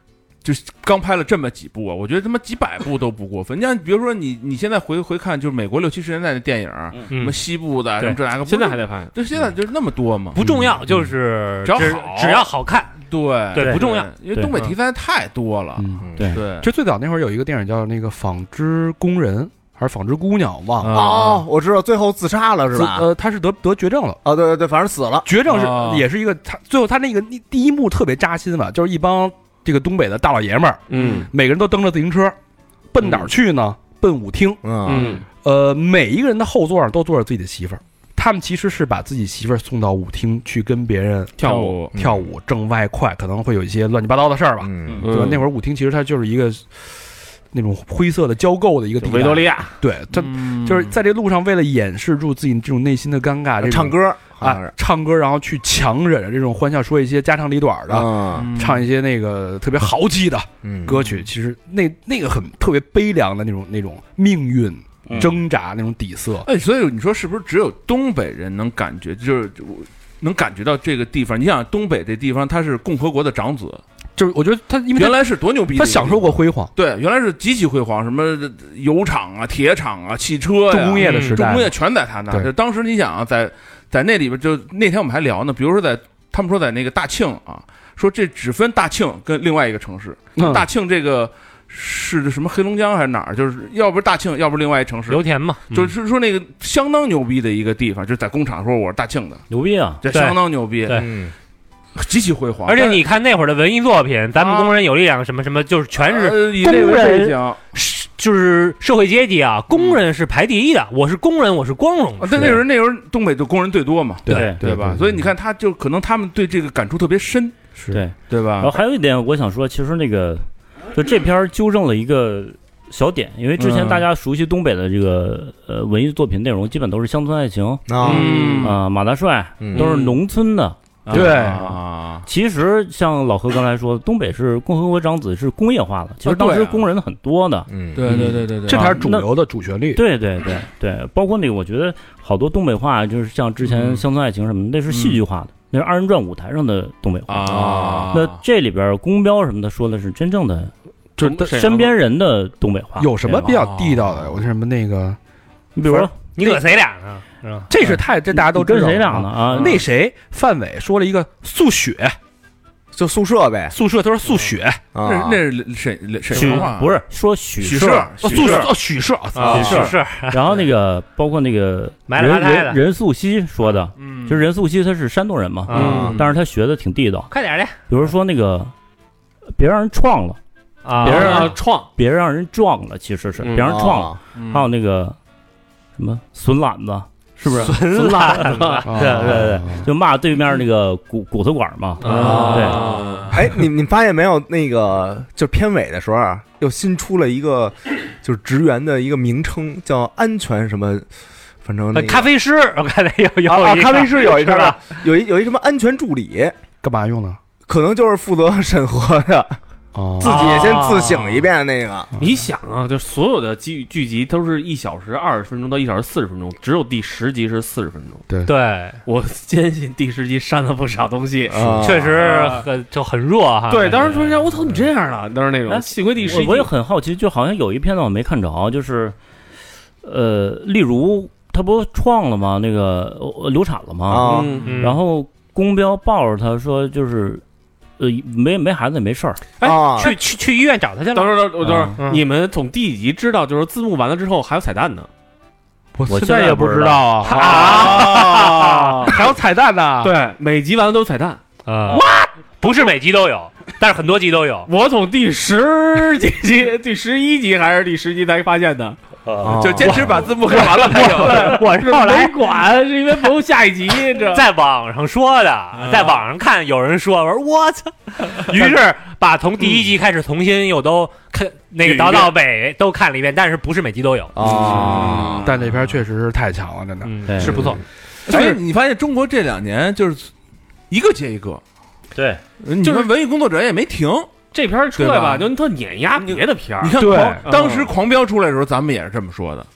就是刚拍了这么几部啊，我觉得他妈几百部都不过分。你像比如说你你现在回回看，就是美国六七十年代的电影，什么嗯，西部的，什对么这那个，现在还在拍。对，现在就是那么多嘛。不重要，就是只要只好只要好看，对对不重要，因为东北题材太多了。嗯，对，对其，实最早那会儿有一个电影叫那个《纺织工人》还是《纺织姑娘》，忘啊了。哦，我知道，最后自杀啊了是自吧？呃，他是得得绝症了。啊，对对对，反正死了。绝症是、啊哦也是一个他最后他那个那第一幕特别扎心吧，就是一帮这个东北的大老爷们儿，嗯每个人都蹬着自行车，奔哪儿去呢？奔舞厅。嗯，嗯呃，每一个人的后座上都坐着自己的媳妇儿，他们其实是把自己媳妇儿送到舞厅去跟别人跳舞嗯跳舞挣外快，可能会有一些乱七八糟的事儿吧。嗯对吧？嗯那会儿舞厅其实它就是一个那种灰色的交媾的一个地维多带，利亚，对，它嗯就是在这路上为了掩饰住自己这种内心的尴尬，这种唱歌好像啊是，唱歌，然后去强忍着这种欢笑，说一些家长里短的，嗯啊，唱一些那个特别豪气的嗯歌曲。其实那那个很特别悲凉的那种那种命运嗯挣扎那种底色，哎，所以你说是不是只有东北人能感觉，就是能感觉到这个地方？你想东北这地方，它是共和国的长子，就是我觉得他因为原他来是多牛逼的一他个地方，享受过辉煌，对，原来是极其辉煌，什么油厂啊、铁厂啊、汽车呀、重工业的时重代工，业全在他那儿。对就当时你想啊，在在那里边就，那天我们还聊呢，比如说在他们说在那个大庆啊，说这只分大庆跟另外一个城市，嗯大庆这个是什么黑龙江还是哪儿，就是要不是大庆，要不是另外一城市。油田嘛，就是说那个相当牛逼的一个地方，就是在工厂说我是大庆的，牛逼啊！这对相当牛逼，对嗯极其辉煌。而且但是你看那会儿的文艺作品，咱们工人有力量什么什么，就是全是呃以这工个背人景啊，是就是社会阶级啊，工人是排第一的，我是工人，我是光荣的。啊但那时候那时候东北就工人最多嘛，对对吧？所以你看，他就可能他们对这个感触特别深，对，对吧然后？还有一点我想说，其实那个就这篇儿纠正了一个小点，因为之前嗯大家熟悉东北的这个呃文艺作品内容，基本都是乡村爱情啊，嗯啊、马大帅嗯都是农村的。啊对啊，其实像老何刚才说，东北是共和国长子是工业化的，其实当啊对啊时工人很多的。嗯，对对对对对，这才是啊主那流的主旋律。对对对对，包括那个，我觉得好多东北话，就是像之前嗯《乡村爱情》什么的，那是戏剧化的，那是二人转舞台上的东北话。啊，那这里边儿公标什么的说的是真正的，就是东沈阳身边人的东北啊话。有什么对吧比哦较地道的？我什么那个，你比如说你搁谁俩呢？是吧？这是太这大家都知跟道谁俩啊呢？啊，那谁范伟说了一个宿雪就宿舍呗宿舍，他说宿雪啊，那那是沈沈许阳话，不是说许许氏，氏哦宿舍哦许舍啊啊，是是，然后 那个包括那个埋了任埋汰的任任素汐说的，嗯就是任素汐她是山东人嘛，嗯啊，但是她学的挺地道，快点儿的比如说那个别让人撞了，啊，别人啊创，别让人撞了，其实是嗯别让人哦撞了，啊，还有那个什么损懒子。是不是纯拉的嘛，对对对，就骂对面那个骨骨头馆嗯嘛，啊，哎，你你发现没有？那个就片尾的时候啊，又新出了一个，就是职员的一个名称叫安全什么，反正那呃个咖啡师，我看见有有啊，一个咖啡师有一个是吧？有一有一什么安全助理，干嘛用呢？可能就是负责 审核的，哦自己先自省一遍那个。你想啊，就所有的剧剧集都是一小时二十分钟到一小时四十分钟，只有第十集是四十分钟。对，啊我 坚信第十集删了不少东西。啊确实很就很弱哈。对，当时说人家我操你这样啊了，当时那哎种，幸亏第十我集我也很好奇，就好像有一片段我没看着，就是，呃，例如他不创了吗？那个呃流产了吗？啊，嗯，嗯然后公标抱着他说，就是，呃，没没孩子也没事儿，哎啊去去去医院找他去当了。时我当时嗯你们从第几集知道，就是字幕完了之后还有彩蛋呢？我我现在也不知道啊，啊，还有彩蛋呢。对，每集完了都有彩蛋。啊，不是每集都有，但是很多集都有。我从第十几集、第十一集还是第十集才发现的，啊就坚持把字幕看完了才有。我是哎没管，是因为不用下一集，啊你知道吗？ 在网上说的，在网上看有人说，我说我 操，于是把从第一嗯集开始重新又都看那个倒到北都看了一遍，但是不是每集都有，啊，但这片确实是太强了，真的。嗯，对是不错。所以你发现中国这两年就是一个接一个，呃对，你们文艺工作者也没停，这片儿出来吧，对就特碾压别的片儿你。看对狂，当时嗯狂飙出来的时候，咱们也是这么说的。